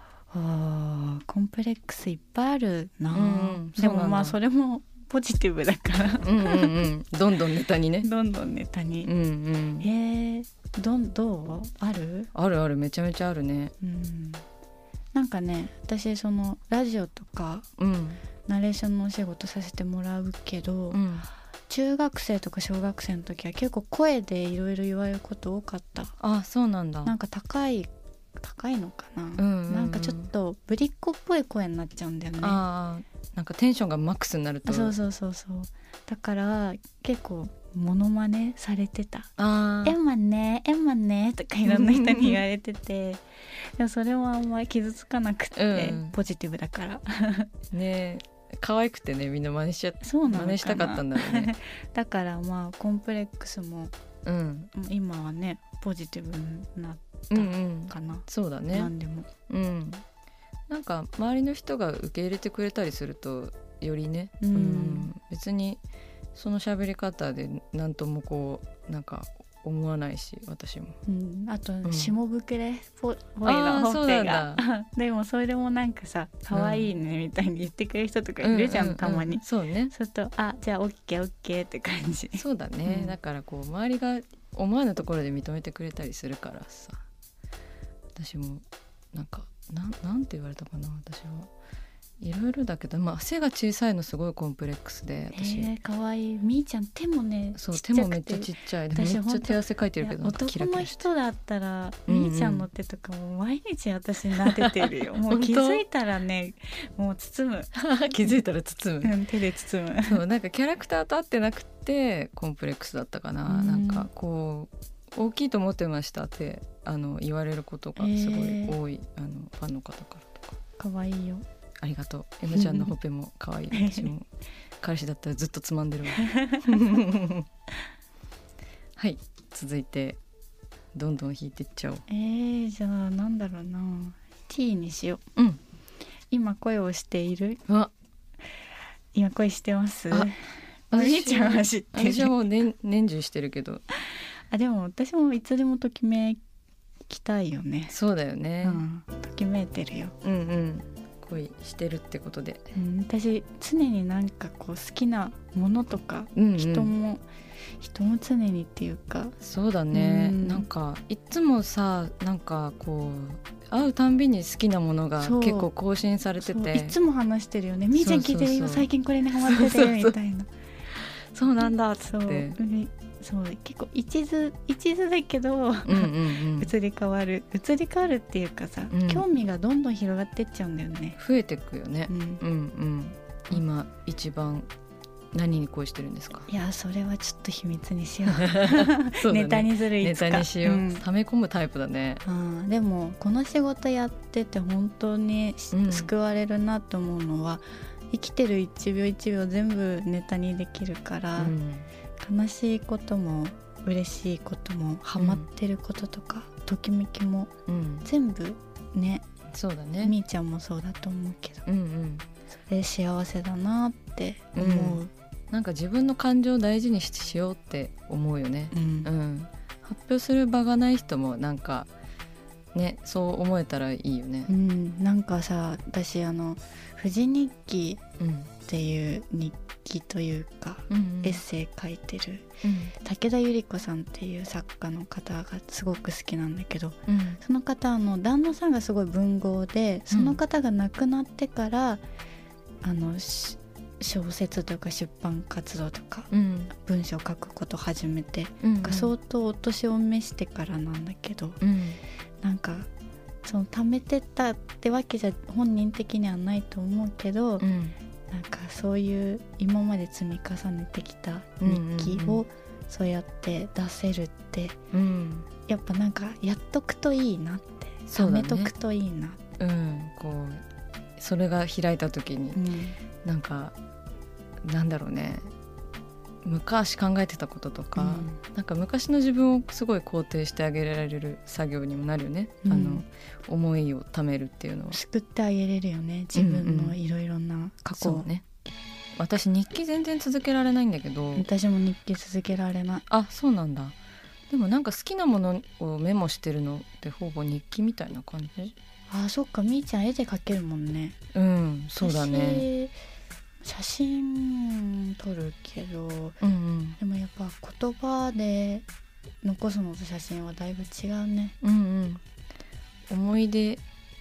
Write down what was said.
おーコンプレックスいっぱいあるうな、んうんでそうなんもだまあそれもポジティブだから うんうんうんどんどんネタにねどんどんネタに、うんうんえー、どんどうある、あるあるめちゃめちゃあるねうん、なんかね私そのラジオとかうんナレーションのお仕事させてもらうけど、うん中学生とか小学生の時は結構声でいろいろ言われること多かったあそうなんだなんか高い高いのかな、うんうんうんなんかちょっとぶりっ子っぽい声になっちゃうんだよねああーなんかテンションがマックスになるとそうそうそうそうだから結構モノマネされてたあ「ーエンマンねエンマンね」とかいろんな人に言われててでもそれはあんまり傷つかなくて、うんポジティブだからね可愛くてねみんな真似しちゃそうなのかな真似したかったんだろう ねだからまあコンプレックスもうん今はねポジティブなうんうんかな、そうだね何でもうんなんか周りの人が受け入れてくれたりするとよりねうん別にその喋り方で何ともこうなんか思わないし私もうん、あとん下ぶくれぽぽいあーがほっぺそうなんがでもそれもなんかさ「可愛いね」みたいに言ってくれる人とかいるじゃん,、うううたまに。そうねそうすると「あじゃあオッケーオッケー」って感じ。そうだね、うんだからこう周りが思わぬところで認めてくれたりするからさ私もなんかなんなんて言われたかな私はいろいろだけど、まあ、背が小さいのすごいコンプレックスで私、えー、可愛いみーちゃん手もねそうち手ちゃもくめってちゃちっちゃいでも私めっほちんゃと手汗かいてるけいどやなんかキラ男キのラして人だったら、うんうんみーちゃんの手とかも毎日私撫でて るよもう本当気づいたらねもう包む、 気づいたら包うむん、手で包むそうなんかキャラクターと合ってなくてコンプレックスだったかな、うんなんかこう大きいと思ってましたってあの言われることがすごい多い、あのファンの方からとか。可愛いよありがとう。えのちゃんのほっぺも可愛い。 私も彼氏だったらずっとつまんでるわ。はい、続いてどんどん引いていっちゃおう。えー、じゃあなんだろうな T にしよう、うん、今恋をしているわ、今恋してますあお兄ちゃんは知ってる私はもう年年中してるけど、あでも私もいつでもときめきたいよね、そうだようね。ん、ときめいてるよ、うん、うん恋してるってことで、うん、私常になんかこう好きなものとかうんうん人も、人も常にっていうかそうだね、うんなんかいつもさなんかこう会うたんびに好きなものがそう結構更新されてそうていつも話してるよね「みーちゃん聞いてるそようそうそう最近これにハマっそうててそうそうみたいなそうなんだっつそっうてうんそう結構一途一途だけうどんうんうん移り変わる移り変わるっていうかさ、うん興味がどんどん広がってっちゃうんだよね。増えてくよねう、んうんうん、今一番何に恋してるんですか、いやそれはちょっと秘密にしよう そうだねネタにするいネつかタにしよう、ん溜め込むタイプだねあーでもこの仕事やってて本当にし、うん救われるなと思うのは生きてる一秒一秒全部ネタにできるから、うん悲しいことも嬉しいこともハマってることとか、ときめきもうん、全部ねそうだねみーちゃんもそうだと思うけどうんうん、それ幸せだなって思う、なんか自分の感情を大事にししようって思うよね、うんうん、発表する場がない人もなんかねそう思えたらいいよねう、んなんかさ私あの「富士日記」うんっていう日記というか、うんエッセイ書いてるうん武田百合子さんっていう作家の方がすごく好きなんだけどうんその方あの旦那さんがすごい文豪でその方が亡くなってから、あのし小説というか出版活動とかうん文章を書くことを始めて、うんなんか相当お年を召してからなんだけどうんなんかその貯めてたってわけじゃ本人的にはないと思うけうど、んなんかそういう今まで積み重ねてきた日記うんうんうをそうやって出せるって、うんやっぱなんかやっとくといいなってそ貯うだめねとくといいなうんこうそれが開いた時になんかなんだろうね昔考えてたこととか、なんか昔の自分をすごい肯定してあげられる作業にもなるよね、うんあの思いを貯めるっていうのは救ってあげれるよね自分のいろいろな過去を、そうね私日記全然続けられないんだけど私も日記続けられないあそうなんだでもなんか好きなものをメモしてるのってほぼ日記みたいな感じあそっかみーちゃん絵で描けるもんねうんそうだね私写真撮るけどうんうんでもやっぱ言葉で残すのと写真はだいぶ違うね、うんうん思い出